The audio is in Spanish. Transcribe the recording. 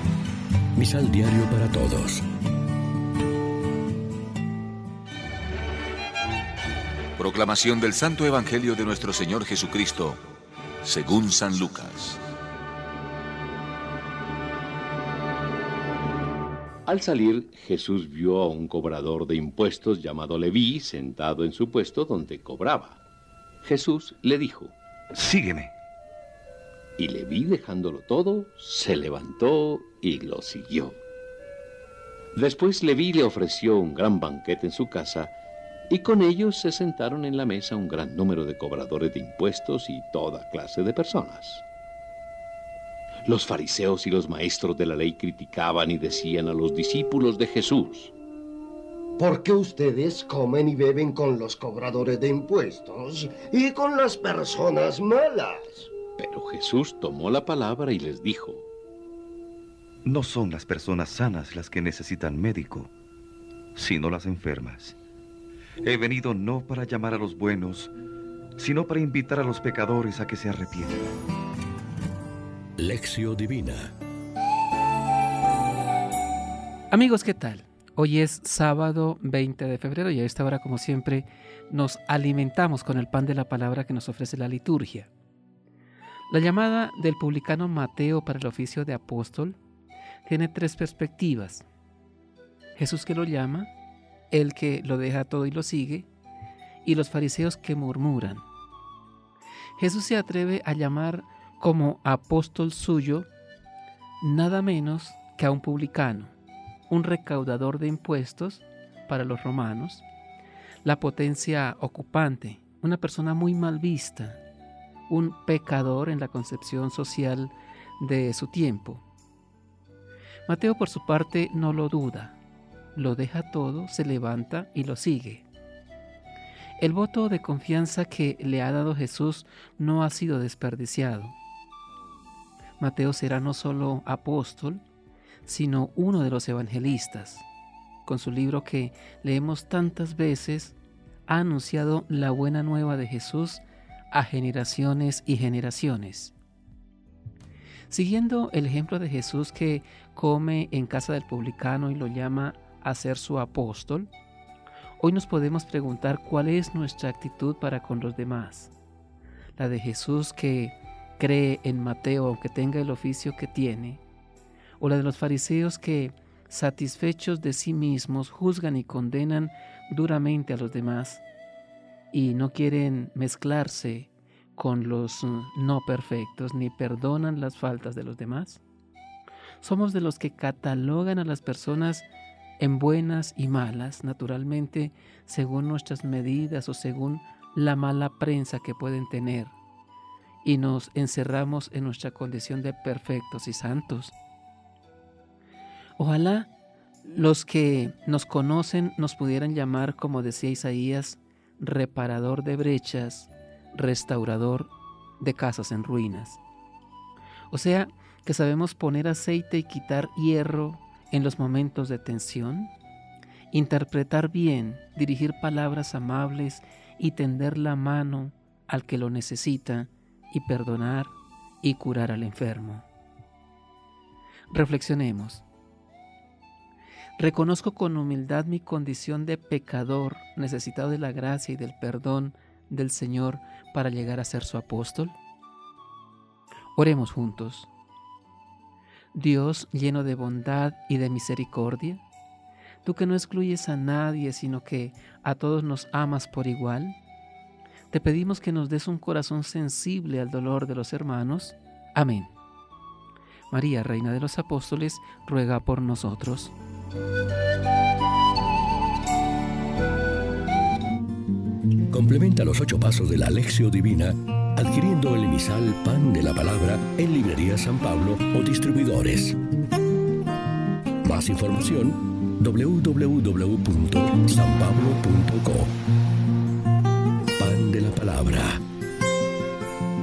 Misal Diario para Todos. Proclamación del Santo Evangelio de nuestro Señor Jesucristo, según San Lucas. Al salir, Jesús vio a un cobrador de impuestos llamado Leví sentado en su puesto donde cobraba. Jesús le dijo, Sígueme. Y Leví, dejándolo todo, se levantó y lo siguió. Después Leví le ofreció un gran banquete en su casa, y con ellos se sentaron en la mesa un gran número de cobradores de impuestos y toda clase de personas. Los fariseos y los maestros de la ley criticaban y decían a los discípulos de Jesús, ¿Por qué ustedes comen y beben con los cobradores de impuestos y con las personas malas? Jesús tomó la palabra y les dijo, No son las personas sanas las que necesitan médico, sino las enfermas. He venido no para llamar a los buenos, sino para invitar a los pecadores a que se arrepientan. Lección Divina. Amigos, ¿qué tal? Hoy es sábado 20 de febrero y a esta hora, como siempre, nos alimentamos con el pan de la palabra que nos ofrece la liturgia. La llamada del publicano Mateo para el oficio de apóstol tiene tres perspectivas. Jesús que lo llama, el que lo deja todo y lo sigue, y los fariseos que murmuran. Jesús se atreve a llamar como apóstol suyo nada menos que a un publicano, un recaudador de impuestos para los romanos, la potencia ocupante, una persona muy mal vista, un pecador en la concepción social de su tiempo. Mateo por su parte no lo duda, lo deja todo, se levanta y lo sigue. El voto de confianza que le ha dado Jesús no ha sido desperdiciado. Mateo será no solo apóstol, sino uno de los evangelistas. Con su libro que leemos tantas veces, ha anunciado la buena nueva de Jesús a generaciones y generaciones. Siguiendo el ejemplo de Jesús que come en casa del publicano y lo llama a ser su apóstol, hoy nos podemos preguntar cuál es nuestra actitud para con los demás. La de Jesús que cree en Mateo aunque tenga el oficio que tiene, o la de los fariseos que, satisfechos de sí mismos, juzgan y condenan duramente a los demás y no quieren mezclarse con los no perfectos ni perdonan las faltas de los demás? Somos de los que catalogan a las personas en buenas y malas, naturalmente, según nuestras medidas o según la mala prensa que pueden tener, y nos encerramos en nuestra condición de perfectos y santos. Ojalá los que nos conocen nos pudieran llamar, como decía Isaías, reparador de brechas, restaurador de casas en ruinas. O sea, que sabemos poner aceite y quitar hierro en los momentos de tensión, interpretar bien, dirigir palabras amables y tender la mano al que lo necesita y perdonar y curar al enfermo. Reflexionemos. Reconozco con humildad mi condición de pecador, necesitado de la gracia y del perdón del Señor para llegar a ser su apóstol. Oremos juntos. Dios lleno de bondad y de misericordia, tú que no excluyes a nadie, sino que a todos nos amas por igual, te pedimos que nos des un corazón sensible al dolor de los hermanos. Amén. María, Reina de los Apóstoles, ruega por nosotros. Complementa los ocho pasos de la Alexio Divina adquiriendo el emisal Pan de la Palabra en Librería San Pablo o distribuidores. Más información www.sanpablo.co